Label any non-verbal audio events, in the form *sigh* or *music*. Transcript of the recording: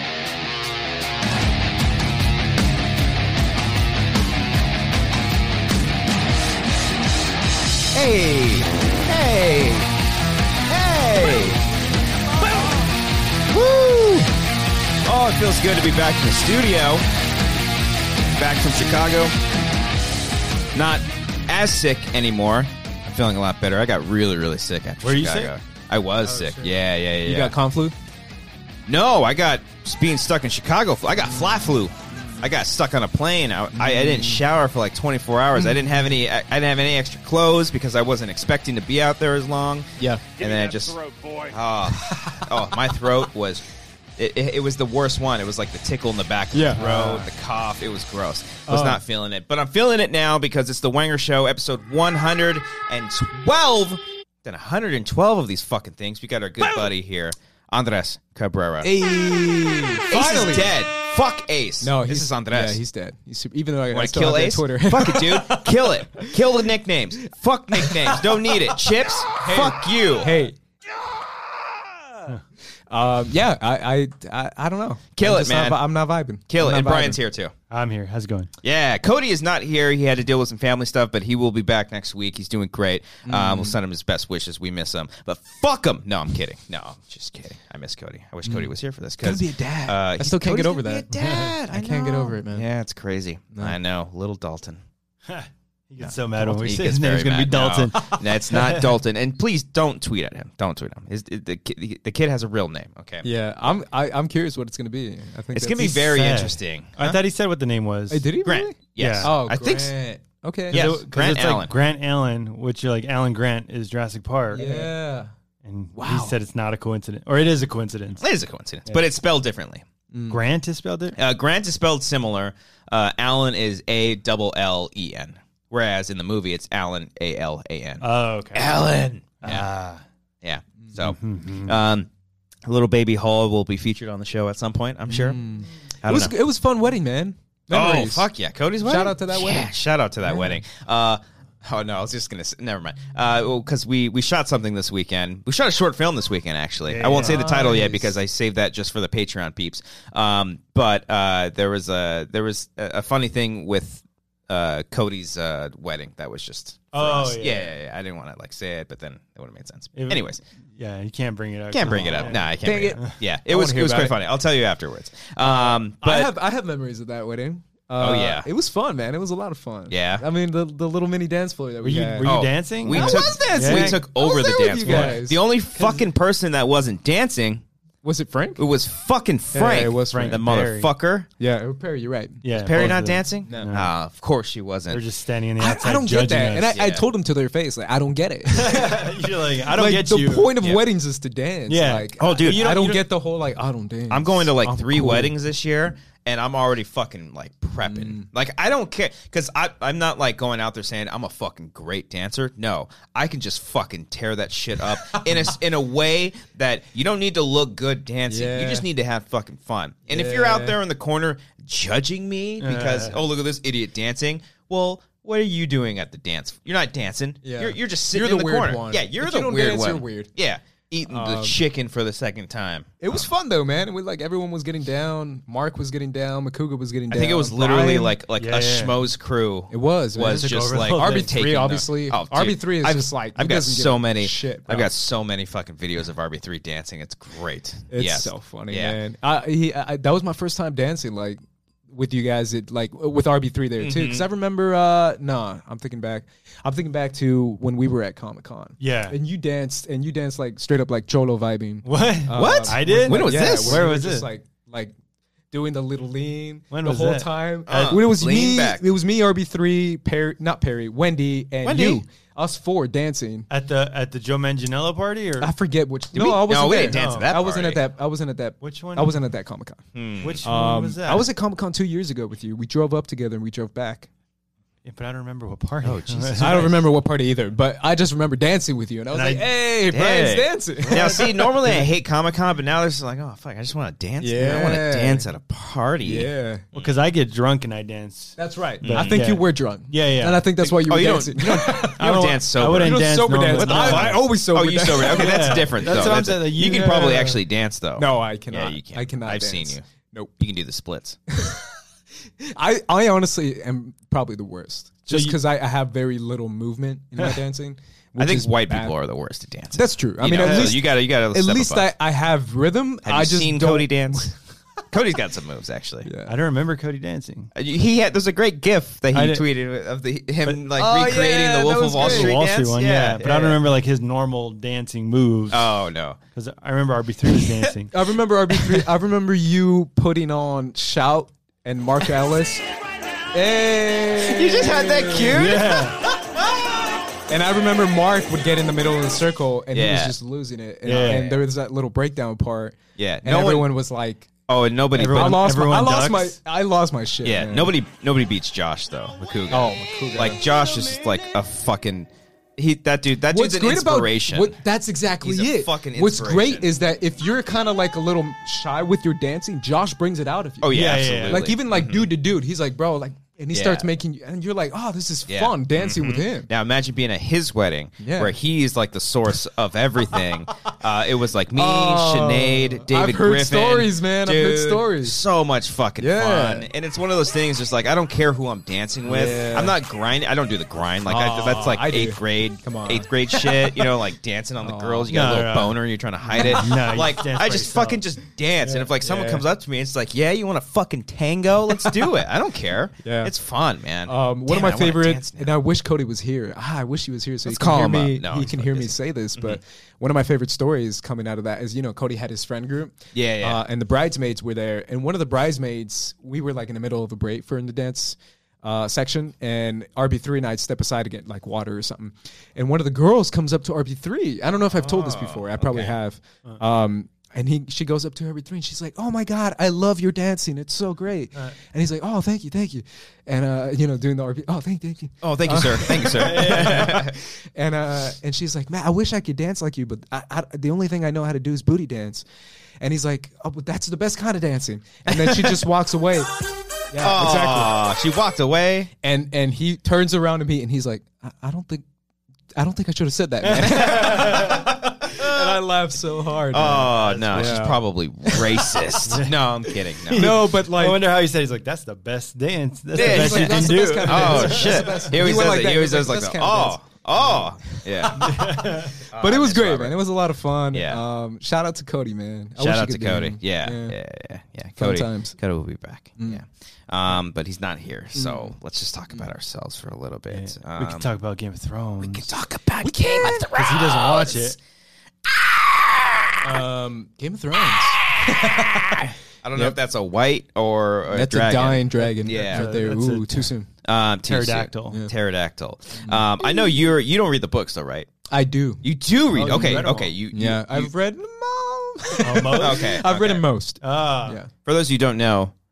Hey, hey, hey. Woo! Oh, it feels good to be back in the studio. Back from Chicago. Not as sick anymore. I'm feeling a lot better. I got really, really sick after Were you Chicago. sick? Oh, I was sick. Yeah, yeah, yeah. You yeah. got conflu? No, I got being stuck in Chicago. I got fly flu. I got stuck on a plane. I, I, I didn't shower for like 24 hours. I didn't have any. I, I didn't have any extra clothes because I wasn't expecting to be out there as long. Yeah. and then I just throat, boy. oh, oh, my throat was. It, it, it was the worst one. It was like the tickle in the back of Yeah. the throat, the cough. It was gross. I was Oh. not feeling it, but I'm feeling it now because it's the Wanger Show, episode 112. Then 112 of these fucking things. We got our good buddy here, Andres Cabrera. Ace Finally. is dead. Fuck Ace. No, this he's- is Andres. Yeah, he's dead. He's super, even though I Want to still kill have their Ace? Twitter. *laughs* Fuck it, dude. Kill it. Kill the nicknames. Fuck nicknames. Don't need it. Chips. Fuck you. *laughs* hey. Um, yeah, I, I, I, I don't know. Kill I'm it, just not man. vi- I'm not vibing. Kill I'm it. not And vibing. Brian's here too. I'm here. How's it going? Yeah, Cody is not here. He had to deal with some family stuff, but he will be back next week. He's doing great. Mm. Um, we'll send him his best wishes. We miss him, but fuck him. No, I'm kidding. No, I'm just kidding. I miss Cody. I wish Cody was here for this. Cause Mm. be a dad. uh, I he's- still can't get Cody's over gonna that. *laughs* be a dad. I can't get know. over it, man. Yeah, it's crazy. I know. Little Dalton. He gets so mad when we He say gets his name's very going to be mad. Dalton. *laughs* No, that's *laughs* not Dalton. And please don't tweet at him. Don't tweet at him. His, the, kid, the kid has a real name. Okay. Yeah, I'm, I, I'm curious what it's gonna be. I think It's gonna be that's- very Sad. interesting. I thought he said what the name was. Hey, did he Grant. really? Yes. Yeah. Oh, I think. s- Grant. Yeah. Okay. Because Yes, it- 'cause Grant it's Allen. Like Grant Allen, which you're like Alan Grant is Jurassic Park. Yeah. And he Wow. said it's not a coincidence, or it is a coincidence. That is a coincidence, but it's spelled differently. Grant is spelled it. Uh, Grant is spelled similar. Uh, Allen is A double L E N, whereas in the movie it's Allen A L A N. Oh, okay. Allen. Yeah. Ah. yeah. *laughs* So, um, little baby Hall will be featured on the show at some point. I'm sure. I It don't was, know. it was fun wedding, man. Oh Memories. fuck yeah, Cody's wedding. out to that Yeah, wedding. Shout out to that wedding. Uh, oh no, I was just gonna. Say, never mind. Uh, because we we shot something this weekend. We shot a short film this weekend. Actually, I won't say the title yet Nice. because I saved that just for the Patreon peeps. Um, but uh, there was a there was a, a funny thing with uh Cody's uh wedding that was just. for Oh, us. yeah. Yeah, yeah, yeah. I didn't want to like say it, but then it would have made sense. It- Anyways, Yeah, you can't bring it up. can't bring it up. No, I can't. Oh, Dang bring it it. up. Yeah, it I was wanna it hear was about quite it. funny. I'll tell you afterwards. Um, but Oh, I have I have memories of that wedding. Uh, yeah. it was fun, man. It was a lot of fun. Yeah. I mean the the little mini dance floor that Were we you, had. were you Oh, dancing? We I took, was dancing. We took over there the with dance you floor. guys. The only fucking person that wasn't dancing was it Frank? it was fucking Frank. it was Frank the Perry. motherfucker. Yeah, it was Perry. You're right. yeah, Perry both not of them. dancing? No, of course she wasn't. They're just standing in the I, outside. I don't get judging that, and I, us. I Yeah. told them to their face, like I *laughs* don't get it. *laughs* You're like, I don't like get the you. point of Yeah. weddings is to dance. Yeah. Like, Oh, dude, I, you don't- I don't you get the whole like I don't dance. I'm going to like I'm three cool. weddings this year, and I'm already fucking like prepping. Mm. Like I don't care because I I'm not like going out there saying I'm a fucking great dancer. No, I can just fucking tear that shit *laughs* up in a s- in a way that you don't need to look good dancing. You Yeah. just need to have fucking fun. And if you're out there in the corner judging me Uh. because oh look at this idiot dancing, well. What are you doing at the dance? You're not dancing. Yeah. You're, you're just sitting You're in the the, weird corner. one. Yeah, you're If the you don't weird dance, one. you're weird. Um, Yeah, eating the chicken for the second time. It was fun though, man. It was like everyone was getting down. Mark was getting down. Makuga was getting I down. think it was literally Brian- like like Yeah, a yeah. schmoes crew. It was, man. was Took just over the like whole thing. RB RB3 obviously. RB3 is Oh, I've, just like, I've he got doesn't give so a many. shit, bro. I've got so many fucking videos of RB3 dancing. It's great. It's yes. so funny, Yeah. man. I, he, I, that was my first time dancing, like with you guys, at, like with RB three there Mm-hmm. too. Because I remember, uh, nah, I'm thinking back. I'm thinking back to when we were at Comic Con. Yeah. and you danced, and you danced like straight up like cholo vibing. What? Uh, What? I did. When was Yeah, this? Where Where we were was just it? Like, like. doing the little lean When the was whole that? time. Uh, when it was lean me, back. it was me, RB three, Perry, not Perry, Wendy, and Wendy. you, us four dancing. at the at the Joe Manganiello party or I forget which. No, we- I wasn't no, we there. didn't dance at that I wasn't at party. that. I wasn't at that. Which one? I wasn't at that Comic Con. which one was that? Um, I was at Comic Con two years ago with you. We drove up together and we drove back. Yeah, but I don't remember what party. Oh Jesus! I don't *laughs* remember what party either, but I just remember dancing with you, and I was And like, I- "Hey, Brian's dancing." now, see, normally I hate Comic Con, but now there's like, oh fuck, I just want to dance. Yeah. I want Yeah. to dance at a party. *laughs* yeah, because I get drunk and I dance. that's right. I think yeah. you were drunk. Yeah, yeah. And I think that's why you Oh, were you don't, you dancing. don't, you *laughs* I don't don't- dance sober. I wouldn't You don't- dance sober normal. dance. What the I, fuck? I always sober. Oh, you dance. *laughs* sober. Okay, that's Yeah. different. That's though. what I'm That's- saying, You, you can probably gotta- actually dance though. No, I Yeah, cannot. you can. I cannot. I've seen dance. you. Nope. You can do the *laughs* splits. I, I honestly am probably the worst, just you- because I, I have very little movement *laughs* in my dancing. I which think is white bad. people are the worst at dancing. That's true. I You mean, know, at so least you got to you got to at least I, I have rhythm. Have I you just seen don't- Cody dance? *laughs* Cody's got some moves actually. Yeah. I don't remember Cody dancing. Uh, He had there's a great GIF that I he did- tweeted of the him like Oh, recreating yeah, the that Wolf was of Wall great. The Street Wall dance. Street one, yeah, but I yeah. don't remember like his normal dancing moves. Oh no, because I remember RB3 was dancing. I remember RB *laughs* three. I remember you putting on shout and Mark Ellis. Hey, *laughs* you just had that cue. Yeah, And I remember Mark would get in the middle of the circle and he was Yeah. just losing it. And, Yeah. and there was that little breakdown part. Yeah, and no one- everyone was like, Oh, and nobody. "I Everyone- but- lost my, I everyone lost my, ducks. I lost my shit." yeah, man. nobody. Nobody beats Josh though. Makuga. Oh, Makuga. like Josh is just like a fucking. He that dude. That dude's What's an great inspiration. about what, that's exactly He's a it. fucking What's great inspiration. is that if you're kind of like a little shy with your dancing, Josh brings it out of you. oh yeah, Yeah, yeah, yeah. absolutely. Mm-hmm. like even like dude to dude, he's like, bro, like, and he Yeah. starts making you, and you're like, oh, this is Yeah. Mm-hmm. fun dancing with him. Now imagine being at his wedding Yeah. where he's like the source of *laughs* everything. uh, it was like me, Sinead, David Oh, I've heard Griffin. stories, man. I've heard Dude, stories. So much fucking Yeah. fun. And it's one of those things just like I don't care who I'm dancing with. Yeah. I'm not grinding. I don't do the grind. Like I, Aw, that's like I do. eighth grade Come on. eighth *laughs* grade shit. You know, like dancing on the girls. You got No, a little no. boner, you're trying to hide it. *laughs* No, you like just dance I by just yourself. fucking just dance. And if like someone Yeah. comes up to me and it's like, Yeah, you want a fucking tango? Let's do it. I don't care. *laughs* Yeah. It's fun, man. Um, Damn, one of I my wanna favorite, dance now. and I wish Cody was here. Ah, I wish he was here so Let's he can call hear him me. up. No, he he's can so hear me busy. say this, but Mm-hmm. one of my favorite stories coming out of that is you know Cody had his friend group, Yeah, yeah. Uh, and the bridesmaids were there, and one of the bridesmaids, we were like in the middle of a break for in the dance. Uh, section and RB3 and I'd step aside to get like water or something. And one of the girls comes up to RB3. I don't know if I've told this before. I Ah, probably have. Uh. Um, and he she goes up to RB3 and she's like, "Oh my god, I love your dancing. It's so great." Uh. and he's like, "Oh, thank you, thank you." And uh, you know, doing the RB, "Oh, thank, thank you." Oh, thank you, sir. Thank you, sir. and uh, and she's like, "Man, I wish I could dance like you, but I, I, the only thing I know how to do is booty dance." And he's like, "Oh, but that's the best kind of dancing." And then she just walks away. Yeah, exactly. Aw, She walked away. And and he turns around to me and he's like, "I, I don't think." I don't think I should have said that, man. *laughs* and I laughed so hard. man. Oh no, Yeah. she's probably racist. no, I'm kidding. No. no, but like, I wonder how he said. He's like, "That's the best dance. That's Yeah, the he's best like, you "That's can the do." *laughs* best kind of dance." Oh That's shit. the best- He always he went does like it. that. He He always was does like, like, "That's the, kinda oh, oh, yeah. but it was miss great, Robert. man. It was a lot of fun. Yeah. Um, shout out to Cody, man. I wish Shout he out to could be here. Cody. Yeah, yeah, yeah, yeah. Fun Cody, times. Cody will be back. Yeah, um, but he's not here, so let's just talk about ourselves for a little bit. Um, we can talk about Game of Thrones. We can talk about Game of Thrones. because he doesn't watch it. Um, Game of Thrones. I don't know if that's a white or a That's dragon. a dying dragon. Yeah. right there. That's a- Ooh, too soon. Um, too soon. Pterodactyl. Yeah. Pterodactyl. Um, I know you're. You don't read the books though, right? I do. You do read. Oh, you okay, read 'em okay. all. You, you- Yeah, you- I've read them all. *laughs* Almost. *laughs* okay. I've read okay. them most. Ah, yeah. For those who don't know,